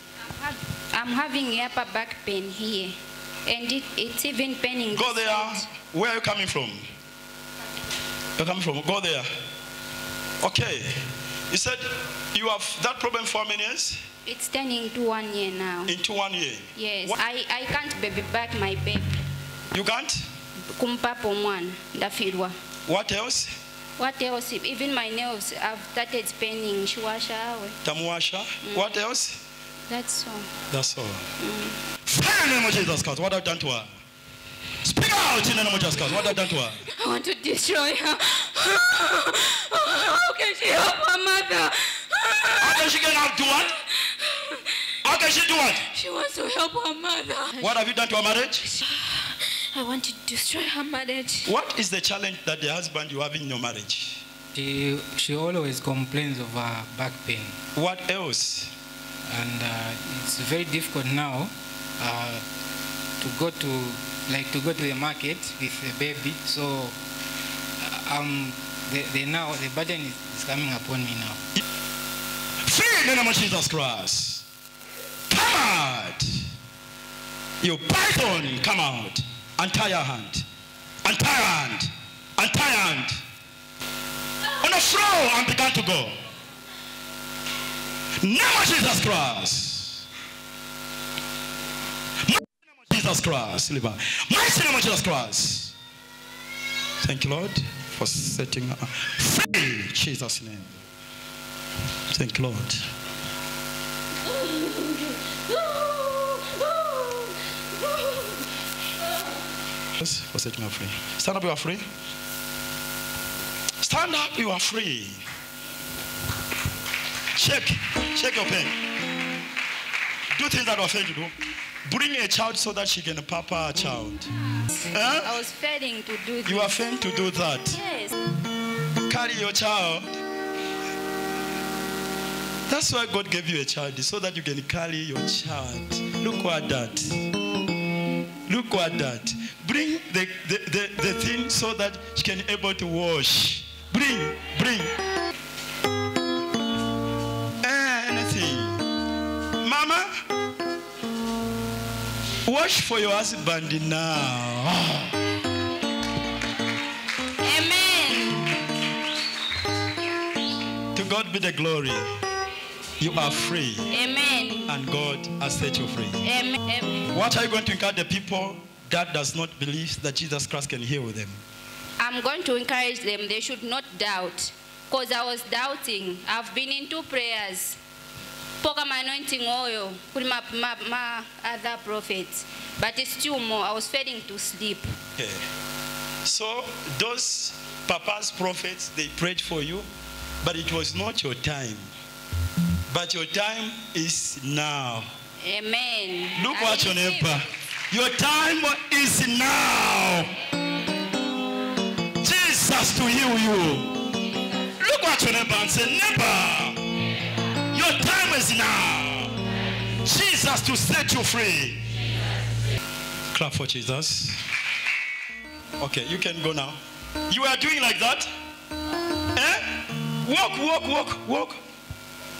I'm having upper back pain here, and it, it's even paining. Go there. side. Where are you coming from? You're coming from. Go there. Okay. You said you have that problem for how many years? It's turning to one year now. Into one year. Yes, What- I, I can't baby back my baby. You can't? Kumpapa omwana ndafirwa. What else? What else? Even my nails have started paining. Shiwashawe. Tamuasha. What mm. else? That's all. That's all. Fire in the name of Jesus Christ. What have you done to her? Speak out in the name of Jesus Christ. What have you done to her? I want to destroy her. How can she help her mother? How can she get out to what? How can she do what? She wants to help her mother. What have you done to her marriage? I want to destroy her marriage. What is the challenge that the husband you have in your marriage? She, she always complains of her back pain. What else? And uh, it's very difficult now uh, to go to, like to go to the market with the baby. So uh, um, the, the now, the burden is, is coming upon me now. Free in the name of Jesus Christ. Come out. You python, come out. Untie your hand. Untie your hand. Untie your hand. On the floor and began to go. Name of Jesus Christ. Name of Jesus Christ. Liver. Mighty name of Jesus Christ. Thank you, Lord, for setting her free. Jesus' name. Thank you, Lord. For setting her free. Stand up, you are free. Stand up, you are free. Check, check your pen. Do things that are to do. Bring a child so that she can papa a child. Huh? I was failing to do this. You are fair to do that. Yes. Carry your child. That's why God gave you a child, so that you can carry your child. Look what that. Look what that. Bring the, the, the, the thing so that she can able to wash. Bring, bring. Anything. Mama, wash for your husband now. Amen. To God be the glory. You are free, Amen. and God has set you free. Amen. Amen. What are you going to encourage the people that does not believe that Jesus Christ can heal them? I'm going to encourage them. They should not doubt. Because I was doubting. I've been into prayers. Poka my anointing oil. Put my, my, my other prophets. But it's still more. I was failing to sleep. Okay. So those papa's prophets, they prayed for you, but it was not your time. But your time is now. Amen. Look I what your neighbor. Your time is now. Jesus to heal you. Look what your neighbor and say, neighbor, your time is now. Jesus to set you free. Clap for Jesus. Okay, you can go now. You are doing like that? Eh? Walk, walk, walk, walk.